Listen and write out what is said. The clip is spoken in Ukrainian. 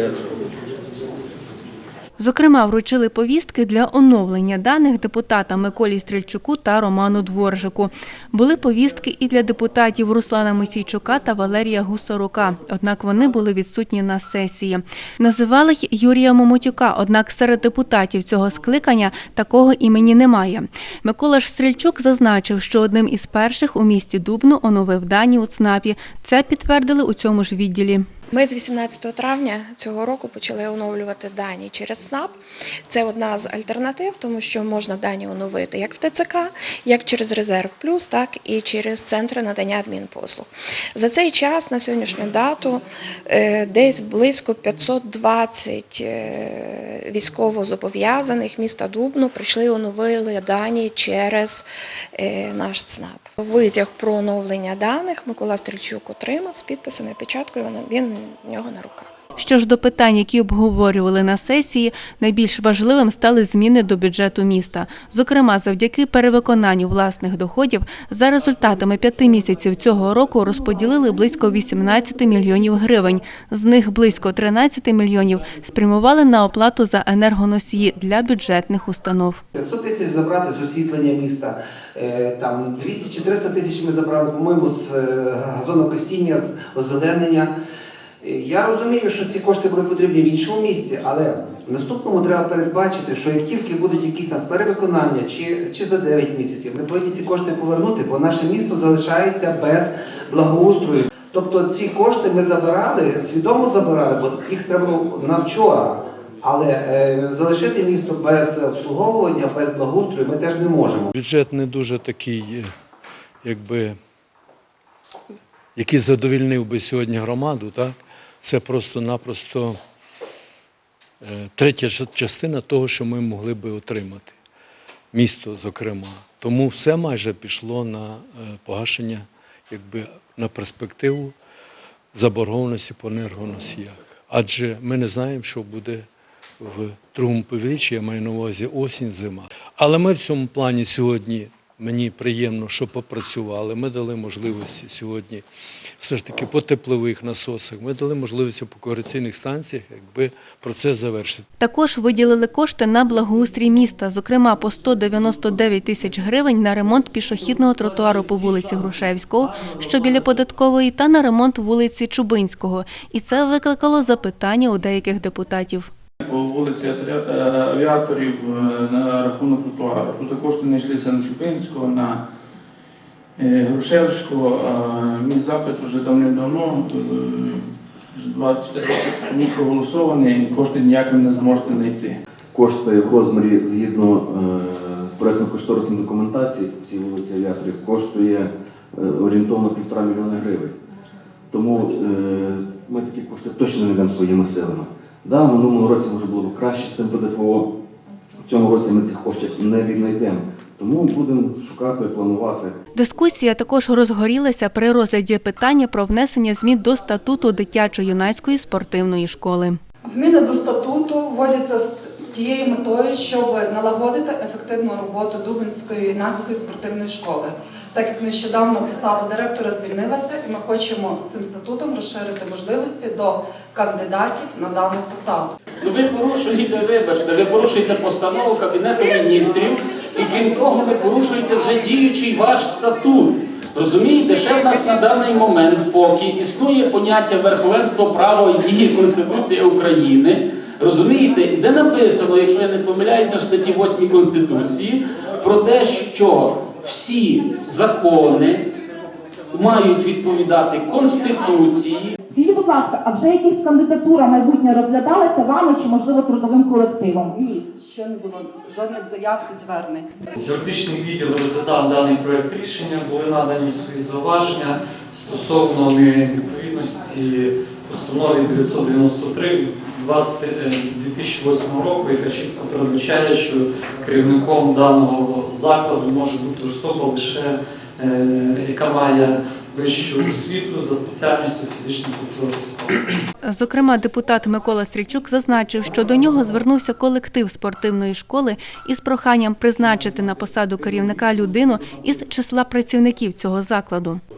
Зокрема, вручили повістки для оновлення даних депутата Миколі Стрільчуку та Роману Дворжику. Були повістки і для депутатів Руслана Мосійчука та Валерія Гусарука, однак вони були відсутні на сесії. Називали й Юрія Момотюка, однак серед депутатів цього скликання такого імені немає. Микола ж Стрільчук зазначив, що одним із перших у місті Дубну оновив дані у ЦНАПі. Це підтвердили у цьому ж відділі. Ми з 18 травня цього року почали оновлювати дані через СНАП. Це одна з альтернатив, тому що можна дані оновити як в ТЦК, як через Резерв Плюс, так і через центри надання адмінпослуг. За цей час на сьогоднішню дату е, десь близько 520 е, військовозобов'язаних міста Дубно прийшли і оновили дані через е, наш ЦНАП. Витяг про оновлення даних Микола Стрільчук отримав з підписом і печаткою. Він- в нього на руках. Що ж до питань, які обговорювали на сесії, найбільш важливим стали зміни до бюджету міста. Зокрема, завдяки перевиконанню власних доходів за результатами п'яти місяців цього року розподілили близько 18 мільйонів гривень. З них близько 13 мільйонів спрямували на оплату за енергоносії для бюджетних установ. 500 тисяч забрати з освітлення міста, е, там 200 чи 300 тисяч ми забрали, по-моєму, з е, газонокосіння, з озеленення. Е, Я розумію, що ці кошти будуть потрібні в іншому місці, але в наступному треба передбачити, що як тільки будуть якісь нас перевиконання чи, чи за 9 місяців, ми повинні ці кошти повернути, бо наше місто залишається без благоустрою. Тобто ці кошти ми забирали, свідомо забирали, бо їх треба було на вчора. Але е, залишити місто без обслуговування, без благоустрою ми теж не можемо. Бюджет не дуже такий, е, якби, який задовільнив би сьогодні громаду. Так? Це просто-напросто е, третя частина того, що ми могли би отримати. Місто, зокрема. Тому все майже пішло на е, погашення, якби, на перспективу заборгованості по енергоносіях. Адже ми не знаємо, що буде в другому півріччі, я маю на увазі осінь, зима. Але ми в цьому плані сьогодні, мені приємно, що попрацювали. Ми дали можливості сьогодні все ж таки по теплових насосах, ми дали можливості по корекційних станціях, якби процес завершити. Також виділили кошти на благоустрій міста, зокрема по 199 тисяч гривень на ремонт пішохідного тротуару по вулиці Грушевського, що біля податкової, та на ремонт вулиці Чубинського. І це викликало запитання у деяких депутатів. По вулиці е, авіаторів е, на рахунок тротуару. Тут кошти не на Чупинського, на е, Грушевського. Мій запит вже давним-давно, вже 24 роки тому проголосований, кошти ніяк не зможете знайти. Кошти в розмірі згідно проєктно-кошторисної документації всій вулиці авіаторів коштує орієнтовно півтора мільйони гривень. Тому ми такі кошти точно не йдемо своїми силами. Да, в минулому році може було б краще з тим ПДФО. В цьому році ми цих коштів не віднайдемо. Тому будемо шукати, планувати. Дискусія також розгорілася при розгляді питання про внесення змін до статуту дитячо-юнацької спортивної школи. Зміни до статуту вводяться з тією метою, щоб налагодити ефективну роботу Дубинської юнацької спортивної школи. Так як нещодавно посада директора звільнилася, і ми хочемо цим статутом розширити можливості до кандидатів на дану посаду. Ну ви порушуєте, вибачте, ви порушуєте постанову Кабінету міністрів і крім того, ви порушуєте вже діючий ваш статут. Розумієте, ще в нас на даний момент, поки існує поняття верховенство права і дії Конституції України. Розумієте, де написано, якщо я не помиляюся, в статті 8 Конституції про те, що всі закони мають відповідати Конституції, Скажіть, будь ласка, а вже якась кандидатура майбутня розглядалася вами чи можливо трудовим колективом? Ні, ще не було жодних заяв і звернень. Юридичний відділ розглядав даний проект рішення, були надані свої зауваження стосовно невідповідності постанові 993 20, е, 2008 року, яка чітко передбачає, що керівником даного закладу може бути особа лише, е, яка має вищу освіту за спеціальністю фізична культура та спорт. Зокрема, депутат Микола Стрільчук зазначив, що до нього звернувся колектив спортивної школи із проханням призначити на посаду керівника людину із числа працівників цього закладу.